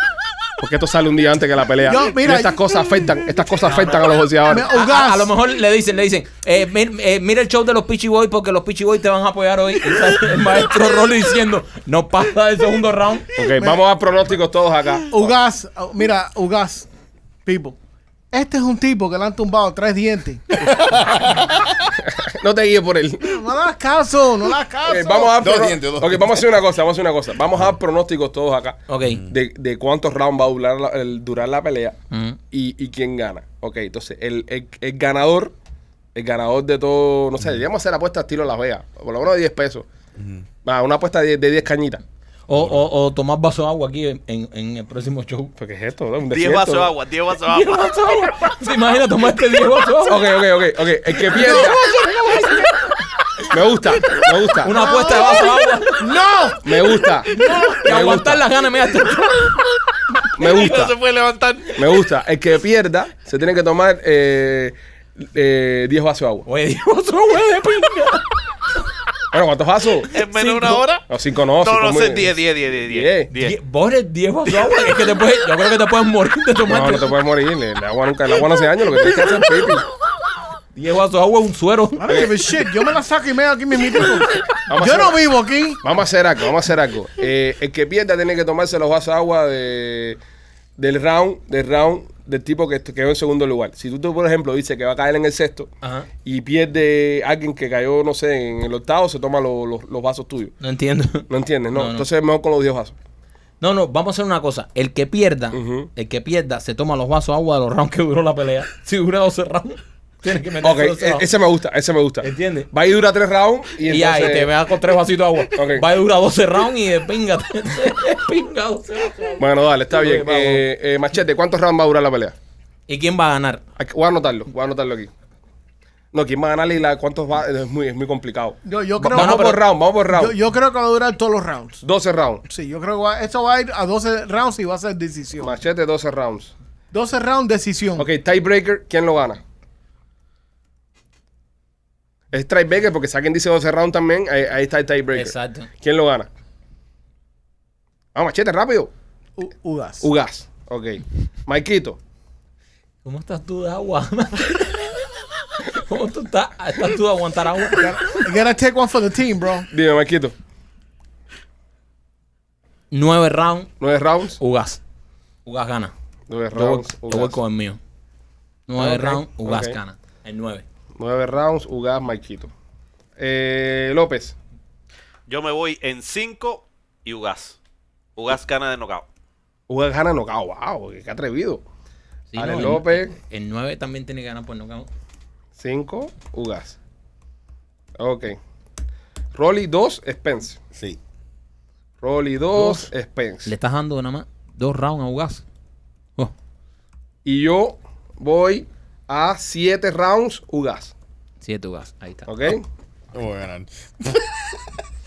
Porque esto sale un día antes que la pelea. Yo, mira, y estas cosas afectan, estas cosas afectan Ah, a los boxeadores. Me- A, ah, a- a lo mejor le dicen, le dicen, eh, mi- eh, mira el show de los Peachy Boys porque los Peachy Boys te van a apoyar hoy. Y sale el maestro Rolly diciendo, no pasa el segundo round. Ok, vamos a dar pronósticos todos acá. Ugas, oh, mira, Ugas, people. Este es un tipo que le han tumbado tres dientes. No te guíes por él. No le hagas caso, no le hagas caso. Ok, Eh, vamos a dar Ah, Dos prono- dientes, dos Ok, vamos a hacer una cosa, vamos a hacer una cosa. Vamos a dar pronósticos todos acá. Ok. De, de cuántos rounds va a durar la, el- durar la pelea Mm. y, y quién gana. Ok, entonces el, el- el ganador, el ganador de todo, no sé, deberíamos hacer apuesta estilo Las Vegas, por lo menos de 10 pesos. Ah, una apuesta de, de 10 cañitas. O, o, o tomar vaso de agua aquí en, en- en el próximo show. Porque es esto, ¿no? Un 10 desierto. vasos de agua, 10 vasos de agua. ¿Vaso de agua? ¿Se imagina tomarte 10 vasos este de Ok, agua? ok, ok, ok. El que pierda. me gusta, me gusta. Una apuesta de vaso de agua. ¡No! Me gusta. Me Y gusta. aguantar las ganas este- me hace. Me No gusta. se puede levantar. Me gusta. El que pierda se tiene que tomar eh, eh, 10 vasos de agua. Oye, 10 vasos de agua de pinga. Bueno, ¿cuántos vasos? ¿En menos de una Cinco. hora? No, 5 no. No, cinco no muy- sé, 10, 10, 10, 10. Diez. 10. Die- Borges, 10 vasos de agua. Es que te puedes, yo creo que te puedes morir de este- No, tomarte no te puedes morir. El el agua nunca, el agua no hace daño. Lo que tienes que hacer es pipi. 10 vasos de agua, un suero. I don't give a shit. Yo me la saco y me hago aquí mismito. Vamos a Yo hacer- no vivo aquí. Vamos a hacer algo, vamos a hacer algo. Eh, el que pierda tiene que tomarse los vasos de agua de, del round, del round del tipo que est- quedó en segundo lugar. Si tú, tú, por ejemplo, dices que va a caer en el sexto Ajá. y pierde alguien que cayó, no sé, en el octavo, se toma lo- lo- los vasos tuyos. No entiendo. ¿No entiendes? No, No, no. entonces es mejor con los 10 vasos. No, no, vamos a hacer una cosa. El que pierda, Ujú. el que pierda, se toma los vasos de agua de los rounds que duró la pelea. Si dura 12 rounds, tienes que meter Ok, 12 e- rounds. ese me gusta, ese me gusta. ¿Entiendes? Va y dura tres rounds y, Y ya, y entonces- te veas con tres vasitos de agua. Ok. Va a durar 12 rounds y de pinga. de pinga 12 rounds. Bueno, dale, está bien. vamos. Eh, eh, machete, ¿cuántos rounds va a durar la pelea? ¿Y quién va a ganar? Hay que- Voy a anotarlo, voy a anotarlo aquí. No, ¿quién va a ganar y la, cuántos va? Es muy, es muy complicado. Yo, yo Va- creo, vamos no, pero- por round, vamos por round. yo, yo creo que va a durar todos los rounds. 12 rounds. Sí, yo creo que va- esto va a ir a 12 rounds y va a ser decisión. Machete, 12 rounds. 12 rounds, decisión. Ok, tiebreaker, ¿quién lo gana? Es tiebreaker porque si alguien dice 12 rounds también, ahí, ahí está el tiebreaker. Exacto. ¿Quién lo gana? Ah, machete, rápido. U- Ugas. Ugas. Ok. Maikito. ¿Cómo estás tú de agua? ¿Cómo tú estás? ¿Estás tú de aguantar agua? You gotta take one for the team, bro. Dime, Maikito. 9 rounds, 9 rounds. Ugas. Ugas gana. 9 Yo voy, rounds. yo voy Ugas. con el mío. 9 Ok, rounds, Ugas ok. gana. El 9. 9 rounds. Ugas, Maikito. Eh, López. Yo me voy en 5 y Ugas. Ugas gana de knockout. Ugas gana knockout. Wow, qué atrevido. Sí, Ale no, el- López. El 9 también tiene que ganar pues por nocaut. 5, Ugas. Ok. Rolly 2, Spence. Sí. Rolly 2, Spence. Le estás dando nada más dos rounds a Ugas. Oh, Y yo voy a 7 rounds, Ugas. siete Ugas. Ahí está. ¿Ok? Yo voy a ganar.